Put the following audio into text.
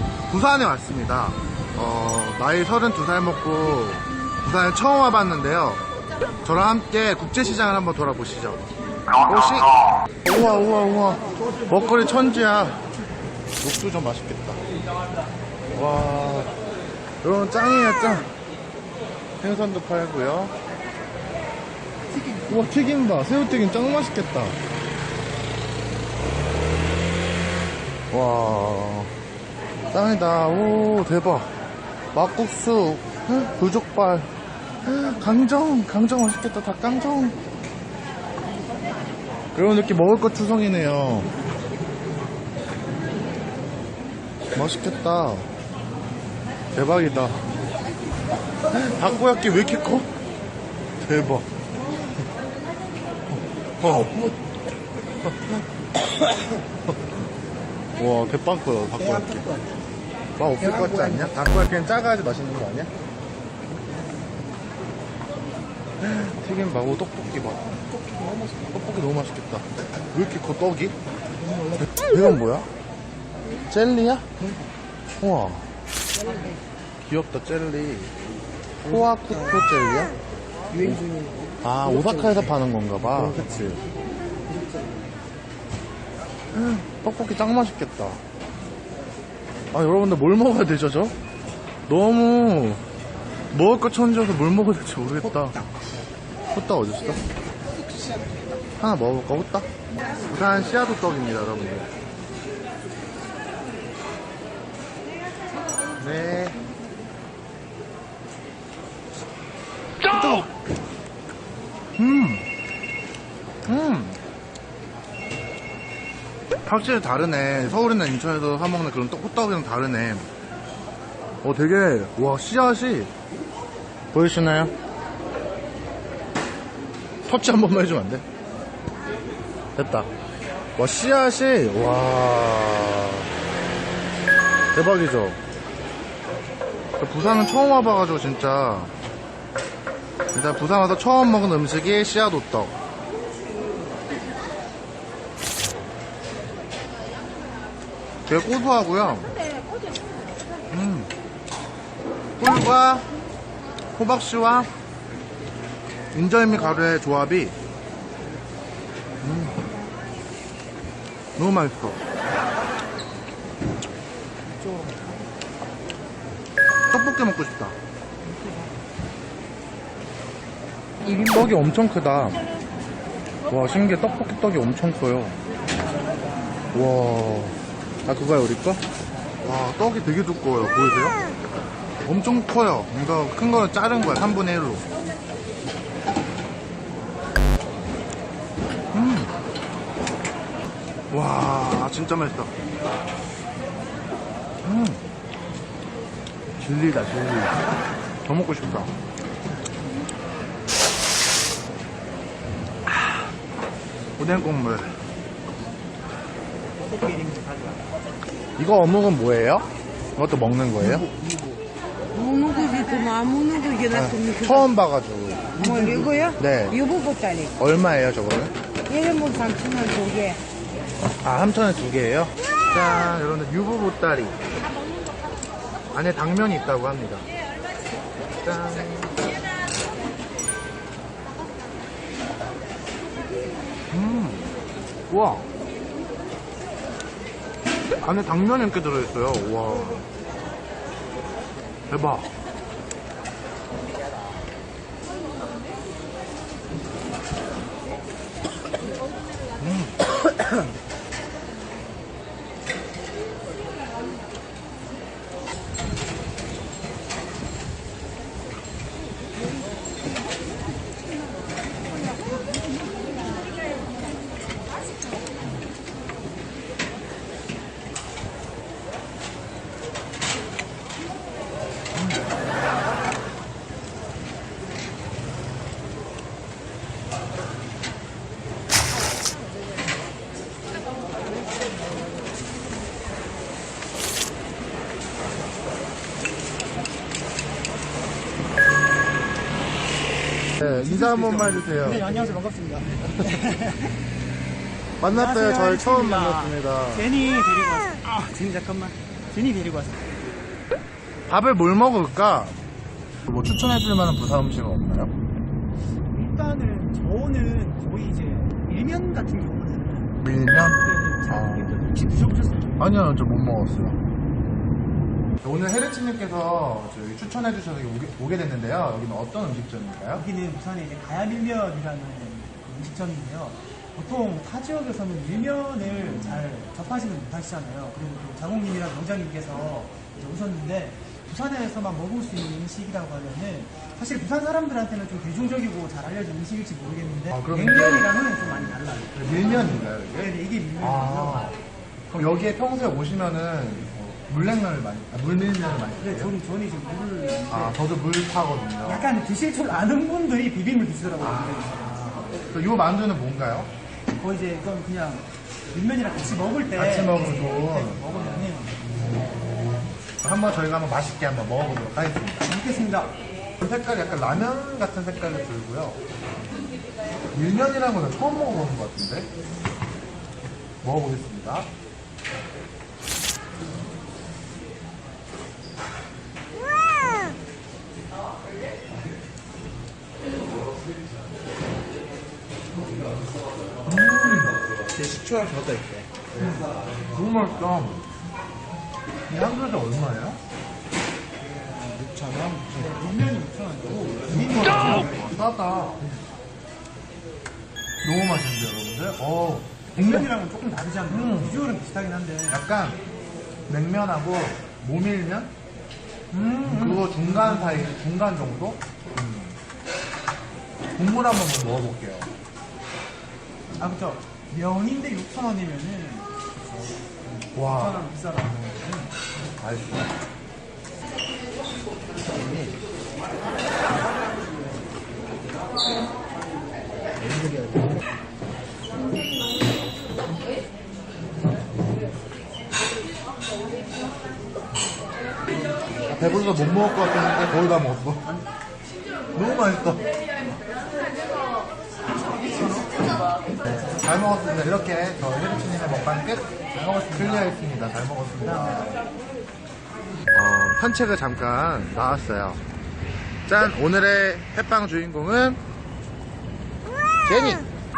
부산에 왔습니다. 어, 나이 32살 먹고 부산에 처음 와봤는데요. 저랑 함께 국제시장을 한번 돌아보시죠. 혹시? 우와, 우와, 우와. 먹거리 천지야. 녹두 좀 맛있겠다. 와. 여러분, 짱이에요, 짱. 생선도 팔고요. 우와 튀김 봐 새우튀김 짱 맛있겠다. 와. 짱이다. 오 대박. 막국수 헉, 불족발. 헉, 강정 강정 맛있겠다. 닭강정. 여러분 이렇게 먹을 것 추성이네요. 맛있겠다. 대박이다. 헉, 닭고야끼 왜 이렇게 커? 대박. 어. 와, 대빵거다, 닭고야끼. 맛 없을 것 같지 않냐? 닭고야끼는 작아야지 맛있는 거 아니야? 튀김 봐, 오, 떡볶이 봐. 떡볶이 너무 맛있겠다. 떡볶이 너무 맛있겠다. 왜 이렇게 커, 떡이? 이건 뭐야? 젤리야? 우와. 귀엽다, 젤리. 코아쿠토 젤리야? 유행 중인 아, 오사카에서 파는 건가 봐. 그치. 떡볶이 짱 맛있겠다. 아, 여러분들 뭘 먹어야 되죠, 저? 너무 먹을 거 천지여서 뭘 먹어야 될지 모르겠다. 호떡 어딨어? 하나 먹어볼까, 호떡? 부산 씨앗호 떡입니다, 여러분들. 네. 호떡! 음, 음. 확실히 다르네. 서울이나 인천에서 사먹는 그런 떡, 호떡이랑 다르네. 어, 되게, 와, 씨앗이, 보이시나요? 터치 한 번만 해주면 안 돼? 됐다. 와, 씨앗이, 와. 대박이죠? 부산은 처음 와봐가지고, 진짜. 일단 부산 와서 처음 먹은 음식이 씨앗 호떡. 되게 고소하고요. 음. 꿀과 호박씨와 인절미 가루의 조합이 음. 너무 맛있어. 떡볶이 먹고 싶다. 떡이 엄청 크다. 와, 신기해. 떡볶이 떡이 엄청 커요. 와. 아, 그거야, 우리 거? 와, 떡이 되게 두꺼워요. 보이세요? 엄청 커요. 이거 큰 거는 자른 거야. 3분의 1로. 음. 와, 진짜 맛있다. 음. 진리다, 진리. 더 먹고 싶다. 오뎅 국물. 이거 어묵은 뭐예요? 이것도 먹는 거예요? 먹는 거지 또 아무는 거 이게 나 좀. 처음 봐가지고. 뭐 이거요? 네. 유부보따리. 얼마예요, 저거는? 얘는 뭐 3천원 두 개. 아, 3천원에 두 개예요? 짠, 여러분들 유부 보따리. 안에 당면이 있다고 합니다. 짠. 음, 우와. 안에 당면이 이렇게 들어있어요. 우와. 대박. 네, 인사 한 번만 해주세요. 네, 안녕하세요. 반갑습니다. 만났어요. 저희 처음 헬스입니다. 만났습니다. 제니 데리고 왔어. 아, 제니 잠깐만. 제니 데리고 왔어. 밥을 뭘 먹을까? 뭐 추천해줄 만한 부산 음식은 없나요? 일단은 저는 거의 이제 밀면 같은 경우는 밀면? 네, 잘 아. 모르겠거든요. 혹시 드셔보셨어요? 아니요, 저 못 먹었어요. 오늘 헤르치님께서 저희 추천해 주셔서 여기 오게, 오게 됐는데요. 여기는 어떤 음식점인가요? 여기는 부산에 이제 가야밀면이라는 그 음식점인데요. 보통 타 지역에서는 밀면을 잘 접하지는 못하시잖아요. 그리고 또 자공님이랑 원장님께서 이제 오셨는데 부산에서만 먹을 수 있는 음식이라고 하면은 사실 부산 사람들한테는 좀 대중적이고 잘 알려진 음식일지 모르겠는데 아, 냉면이랑은 좀 많이 달라요. 밀면인가요, 이게? 네, 네, 이게 밀면이고요. 아, 그럼 여기에 평소에 오시면은 어, 물냉면을 많이, 아, 물밀면을 많이 네, 드세요? 저는 저는 지금 물을 아, 저도 물 타거든요. 약간 드실 줄 아는 분들이 비빔을 드시더라고요. 아, 그요 만두는 뭔가요? 거의 이제 이건 그냥 밀면이랑 같이 먹을 때 같이 먹으면 네, 좋은. 네, 먹으면은 한번 저희가 한번 맛있게 한번 먹어보도록 하겠습니다. 먹겠습니다. 색깔이 약간 라면 같은 색깔이 들고요. 밀면이라는 거는 처음 먹어보는 것 같은데. 먹어보겠습니다. 제 식초랑 젖어 있대. 너무 맛있다. 이한 그릇에 얼마예요? 6,000원? 밀면이 6,000원이고 이거 와, 싸다. 너무 맛있는데요, 여러분들? 어, 냉면이랑은 조금 다르지 않나요? 음. 비주얼은 비슷하긴 한데 약간 냉면하고 모밀면? 음, 그거 중간 사이, 중간 정도? 음. 국물 한번 먹어볼게요. 아 그쵸 면인데 6,000원이면은 와, 6,000원 비싸다 맛있어. 아, 배불러서 못 먹을 것 같았는데 거의 다 먹었어. 너무 맛있어. 네, 잘 먹었습니다. 이렇게 저희 헤르치님의 먹방 끝. 잘 먹었습니다. 클리어했습니다. 잘 먹었습니다. 어, 산책을 잠깐 나왔어요. 짠! 오늘의 햇빵 주인공은 제니!